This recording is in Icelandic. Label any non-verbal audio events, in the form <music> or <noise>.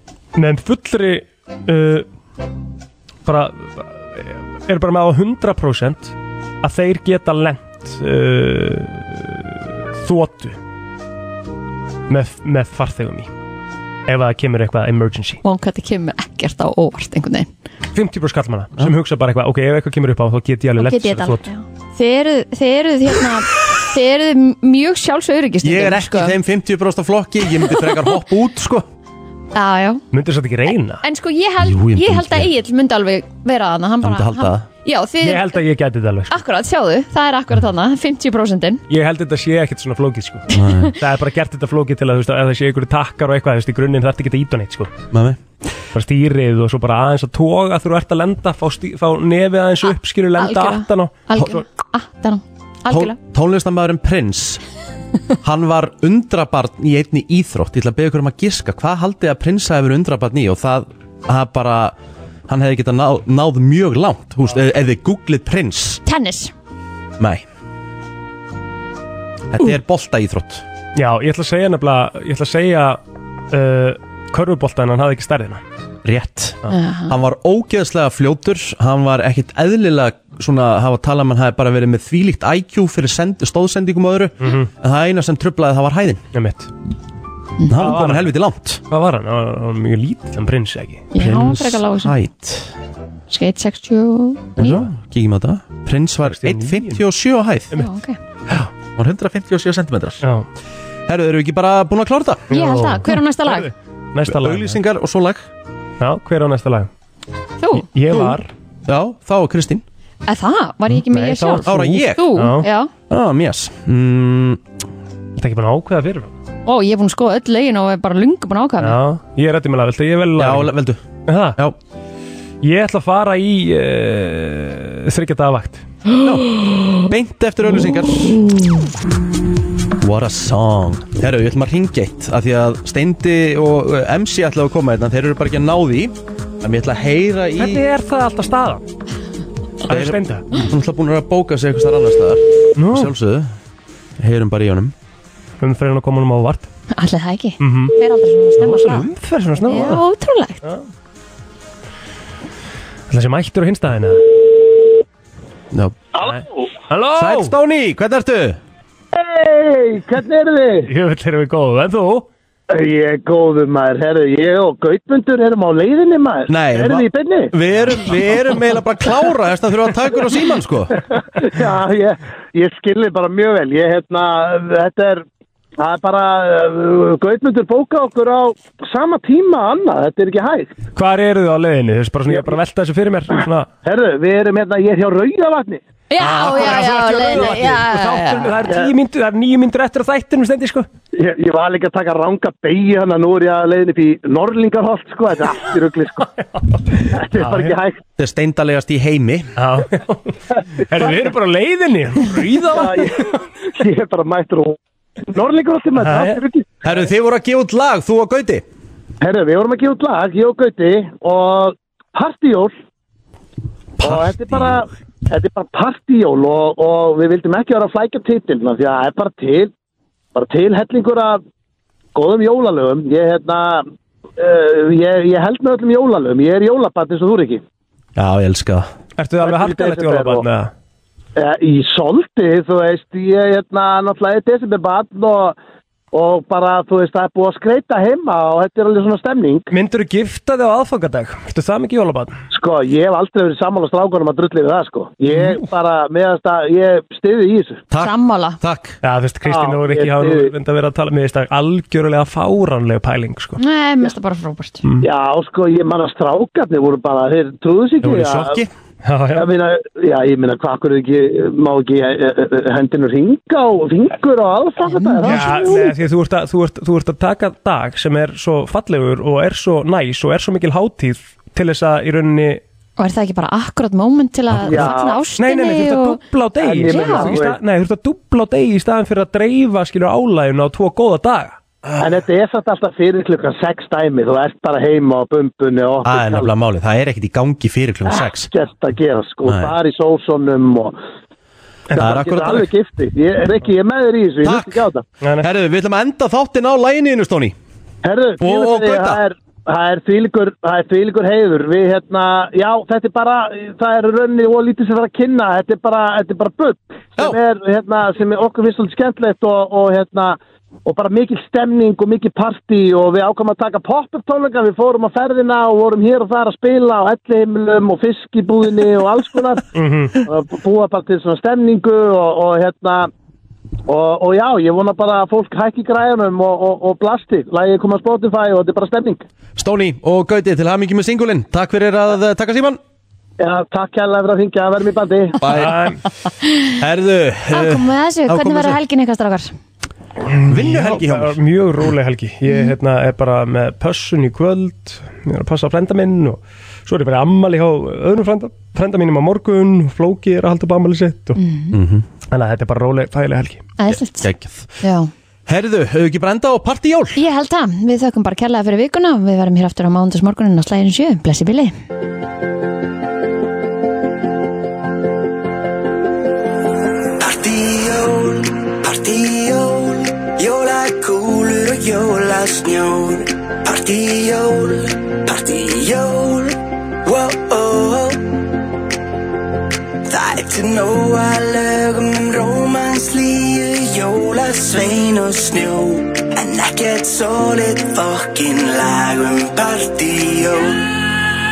nefn fullri uh, bara er bara með á 100% að þeir geta lent uh, þóttu með, með farþegum í ef það kemur eitthvað emergency Og hvað þetta kemur ekkert á óvart einhvern veginn 50% kallmanna sem hugsa bara eitthvað ok, ef eitthvað kemur upp á þá get ég Þá alveg lent get ég þetta alveg, þóttu Þið eruð, þið eruð hérna Þið eruð mjög sjálfsöryggist Ég er ekki í sko. þeim 50% af flokki Ég myndi frekar hoppa út sko Já, já Myndir þetta ekki reyna? En sko ég held, Jú, ég ég myndi held að Egil myndi alveg vera þarna Hann bara myndi halda hann- það. Já, þið Ég held að ég geti þetta alveg sko. Akkurat, sjáðu, það er akkurat þarna 50% Ég held þetta sé ekkert svona flókið sko. <laughs> Það er bara gert þetta flókið til að þú veist að það sé einhverju takkar og eitthvað þú veist í grunninn þarf þetta ekki að íta neitt sko. Mami. Bara stýrið og svo bara aðeins að toga þú ert að lenda, fá, stí, fá nefið aðeins upp skilur lenda Algjörlega. aftan á Algjörlega, aftan á Algjörlega Tónlistamæðurinn Prince Hann var undrabarn í einni íþrótt Ég ætla að beða ykkur um að giska Hvað haldið að Prince hafi verið undrabarn í Og það, það bara Hann hefði getað náð, náð mjög langt Húst, ef, ef þið googlið Prince Tennis Nei Þetta er bolta íþrótt Já, ég ætla að segja nefnilega ég ætla að segja uh, körfubolta en hann hafði ekki stærðina Rétt Aha. Hann var ógeðslega fljótur Hann var ekkit eðlilega Svona hafa talað um að Hann hafi bara verið með þvílíkt IQ Fyrir send, stóðsendingum og öðru Mhm. En það eina sem trublaði það var hæðin Nei mitt Hann var komin helviti langt Hvað var hann? Hann var- hann var mjög lítill, hann prins ekki Já, hann var frekar lágur sem- Hætt Skate 60 Kíkjum á þetta Prins var 1,57 á hæð Já, ok Hann var 157 cm Já Herru, eru við ekki bara búin að klára þetta? Ég held það, hver er næsta lag? Næsta lag Auglýsingar og svo lag Já, hver á næsta lag? Þú? Ég var Já, þá var Kristín Eða það, var ég ekki með Nei, ég þá var sjálf? þú. Þá var ég. Þú, Já. já Ah, mjöss mm. Þetta ekki búin að ákveða fyrir hann Ó, ég er búin að skoða öll lögin og er bara lungu búin að ákvæða mig Já, ég er rætti með lag, viltu ég vel lag? Já, veldu Það? Já Ég ætla að fara í uh, þryggja dagvakt <gasps> Beint eftir auglýsingar What a song Herru, ég ætlum að ringa eitt af Því að Steindi og uh, MC ætlaðu að koma hérna Þeir eru bara ekki að ná því En ég ætla að heyra í Hvernig er það alltaf staðan? Það er steinda Hún ætla búin að bóka sig eitthvað annar staðar Nú. Sjálfsögðu Heyrum bara í honum Umferðin að koma honum á vart Allir það ekki mm -hmm. Hver aldrei svona snemma svona Umferð svona snemma? Já, ótrúlegt Það sé mættur á hinstaðina Já Halló Halló Sæl Stóni, hvernig ertu? Hei, hvernig eru þið? Jöfell erum við góðu, en þú? Ég er góður maður, herru, ég og Gautmundur erum á leiðinni maður Nei, Erum ma- við í byrni? Við erum, við erum eiginlega bara að klára þess að þurfa að taka úr á síman sko <laughs> Já, ég, ég skilði bara mjög vel Ég, hérna, þetta er Það er bara, uh, Gautmundur bóka okkur á sama tíma annað, þetta er ekki hægt Hvar eru þið á leiðinni? Þú veist bara svona, ég er bara að velta þessu fyrir mér svona. Herru, við erum hérna, ég er hjá Rauðavatni Já, Ah, já, já, leiðinni Já, já, Þátturinn, það er já tíu myndur, það er nýju myndur eftir að þættinum stendi, sko Ég, ég var líka að taka ranga beigi hann að nú er ég að leiðin upp í Norlingarholt, sko, þetta er allt í rugli, sko Þetta er bara ekki hægt Þetta er steindalegast í heimi Já Herru, við erum bara á <laughs> leiðinni Rauðavatn Ég er bara mættur og Norrlíkuráttir með þetta Herru, þið voru að gefa út lag, þú og Gauti Herru, við vorum að gefa út lag, ég og Gauti og partíjól og þetta er bara þetta er bara partíjól og, og við vildum ekki vera að flækja titilna því að það er bara til bara til hellingur af góðum jólalögum ég, hérna, uh, ég, ég held með öllum jólalögum ég er jólabat eins og þú er ekki Já, ég elska það Ertu alveg harkalegt jólabarn, eða? Eh, Í soldi, þú veist, ég hérna náttúrulega í desemberbann og, og bara, þú veist, það er búið að skreita heima og þetta er alveg svona stemning. Myndur þú gifta þig á aðfangadag? Ertu það mikið jólabarn? Sko, ég hef aldrei verið sammála strákunum að drulli við það, sko. Ég bara, meðast að, ég stiði í þessu. Takk. Sammála. Takk. Já, þú veist, Kristín Já, og Rikki ég hafa nú styð- vind að vera að tala með þess að algjörulega fáránlega pæling, sko Nei, mér finnst það bara frábært Já, sko, ég manna strákarnir voru bara, þeir trúðu sig Þeir voru í að- sjokki. Já, já. Ég meina, já, ég meina, hvað akkur ekki, má ekki eh, eh, eh, hendinu ringa og fingur og aðfann þetta. er Mm. Já, það nei, sem- því að þú ert að, þú, ert, þú ert að taka dag sem er svo fallegur og er svo næs og er svo mikil hátíð til þess að í rauninni Og er það ekki bara akkurat moment til að fagna ástinni Nei, nei, nei, þú ert að og... dubla á degi En ég skilur, meina, þú þú veist. veist- Nei, þú ert að dubla á degi í staðan fyrir að dreifa skilur álæginu á tvo góða daga En þetta er satt alltaf fyrir klukkan 6 dæmi, þú ert bara heima á bumbunni og Það er nefnilega málið, það er ekkert í gangi fyrir klukkan 6 Ekkert að gera sko, Nei. bara í sósónum og En það er akkurat er alveg gifti, ég, Rikki, ég er með þér í þessu, ég hlusti ekki á það Herðu, við ætlum að enda þáttin á læginu, Stóni Herðu, Og- og Gauta. það er Það er þvílíkur, það er þvílíkur heiður, við hérna, já, þetta er bara, það er rauninni og lítið sem það er að kynna, þetta er bara, þetta er bara bupp, sem er, hérna, sem er okkur finnst svolítið skemmtilegt og, og hérna, og bara mikil stemning og mikil partí og við ákvæmum að taka pop-up tónleika, við fórum á ferðina og vorum hér og þar að spila á ellihimlum og fiskibúðinni og alls <laughs> konar, Mhm. og búa bara til svona stemningu og, og hérna, Og, og já, ég vona bara að fólk hækki græðunum og, og, og blasti. Lægið kom að Spotify og þetta er bara stemning. Stóni og Gauti, til hamingi með singulinn Takk fyrir að eh, taka síman Já, takk hérlega fyrir að hringja, verðum í bandi. Herðu eh, Þá komum við að þessu, þá komum hvernig við verður þessu. helgin eitthvað strákar? Vinnuhelgi hjá mér Mjög róleg helgi Ég Mm. hérna, er bara með pössun í kvöld Ég er að passa á frenda minn og svo er ég bara ammali hjá öðrum frenda, frenda mínum á morgun Flóki er að halda upp ammali sitt og... Mhm. Þannig að þetta er bara róleg, þægileg helgi Æðislegt. Gækjað Já. Herðu, hefur ekki brenda á partíjól? Ég held það, við þökkum bara kærlega fyrir vikuna Við verðum hér aftur á mándagsmorgunin á slæðinu sjö Blessi bíli Partíjól, partíjól, jólakúlur og jólasnjór. Partíjól, partíjól, wow. oh, Það er til nóa lögum um rómanslíu, jólasvein og snjó. En ekkert solid fokkin lag um partíjól.